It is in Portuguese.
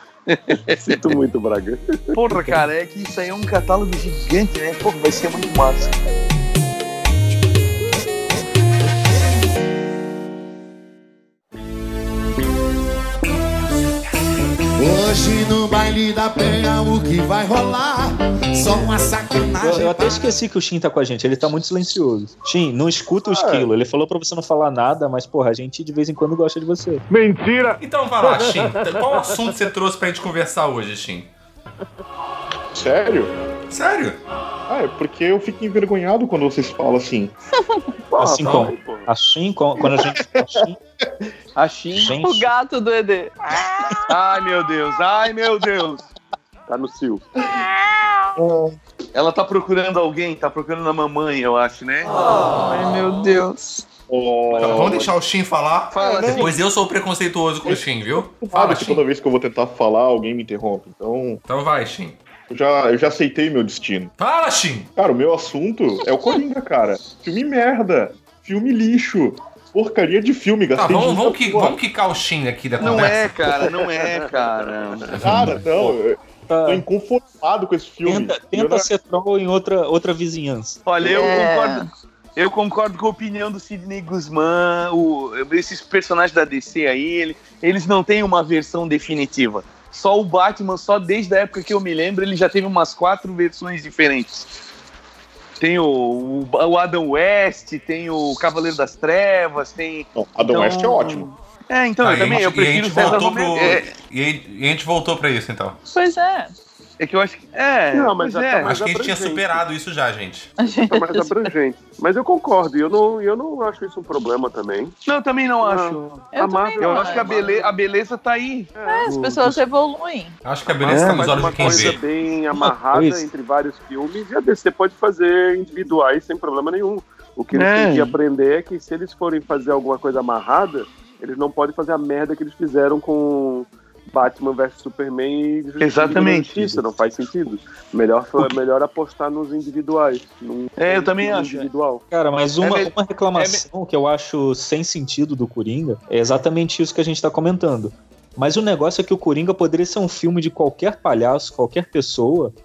Sinto muito, Braga. Porra, cara, é que isso aí é um catálogo gigante, né? Pô, vai ser muito massa. Hoje no baile da penha o que vai rolar? Só uma Eu, sacanagem. eu até esqueci que o Shin tá com a gente, ele tá muito silencioso. Shin, não escuta Ah. o esquilo. Ele falou pra você não falar nada, mas, porra, a gente de vez em quando gosta de você. Mentira! Então vai lá, Shin. Qual assunto você trouxe pra gente conversar hoje, Shin? Sério? Sério? Ah, é porque eu fico envergonhado quando vocês falam assim. assim como a Shin, co- quando a gente fala Shin, A China. O gente. gato do ED. Ai, meu Deus, ai, meu Deus. Tá no cio. Ela tá procurando alguém, tá procurando a mamãe, eu acho, né? Ai, meu Deus. Então, vamos deixar o Shin falar. Fala, assim, Depois eu sou preconceituoso com o Shin, viu? Claro Fala, tipo, que Shin. toda vez que eu vou tentar falar, alguém me interrompe. Então, Então vai, Shin. eu já, eu já aceitei meu destino. Fala, Shin! Cara, o meu assunto é o Coringa, cara. Filme merda. Filme lixo. Porcaria de filme, Tá, gastei vamos, dinheiro vamos, à qui- toa. vamos quicar o Shin aqui da não conversa. é, cara, não é, cara. Cara, não, eu tô inconformado com esse filme. ah, Tenta, Eu tenta ser troll em outra, outra vizinhança. Olha, eu É. concordo. Eu concordo com a opinião do Sidney Guzman, o- esses personagens da DC aí, ele- eles não têm uma versão definitiva. Só o Batman, só desde a época que eu me lembro, ele já teve umas quatro versões diferentes. Tem o, o- o Adam West, tem o Cavaleiro das Trevas, tem. não, Adam Então- West é ótimo. É, então, Tá, eu também, e a eu gente- e a prefiro gente César voltou Romero. pro- É, E, aí- e a gente voltou pra isso, então. Pois é. é que eu acho que. É, Não, mas já pois é. tá mais- Acho que a gente tinha abrangente. superado isso já, gente. A gente Tá mais abrangente. Mas eu concordo, e eu não, eu não acho isso um problema também. Não, eu também não, Não. acho. Eu A também Marvel- Eu não acho que a, acho. bele- a beleza tá aí. É, Tipo, as pessoas evoluem. Acho que a beleza tá É, Faz nos olhos uma de quem coisa vê. bem amarrada coisa. entre vários filmes e a DC pode fazer individuais sem problema nenhum. O que eles É. têm que aprender é que se eles forem fazer alguma coisa amarrada, eles não podem fazer a merda que eles fizeram com Batman vs Superman e Justiça Exatamente. e Justiça, não faz sentido. Melhor, melhor apostar nos individuais. num- É, eu também num acho, é. Individual. Cara, mas uma, É me- uma reclamação que eu acho sem sentido do Coringa é exatamente isso que a gente tá comentando. Mas o negócio é que o Coringa poderia ser um filme de qualquer palhaço, qualquer pessoa.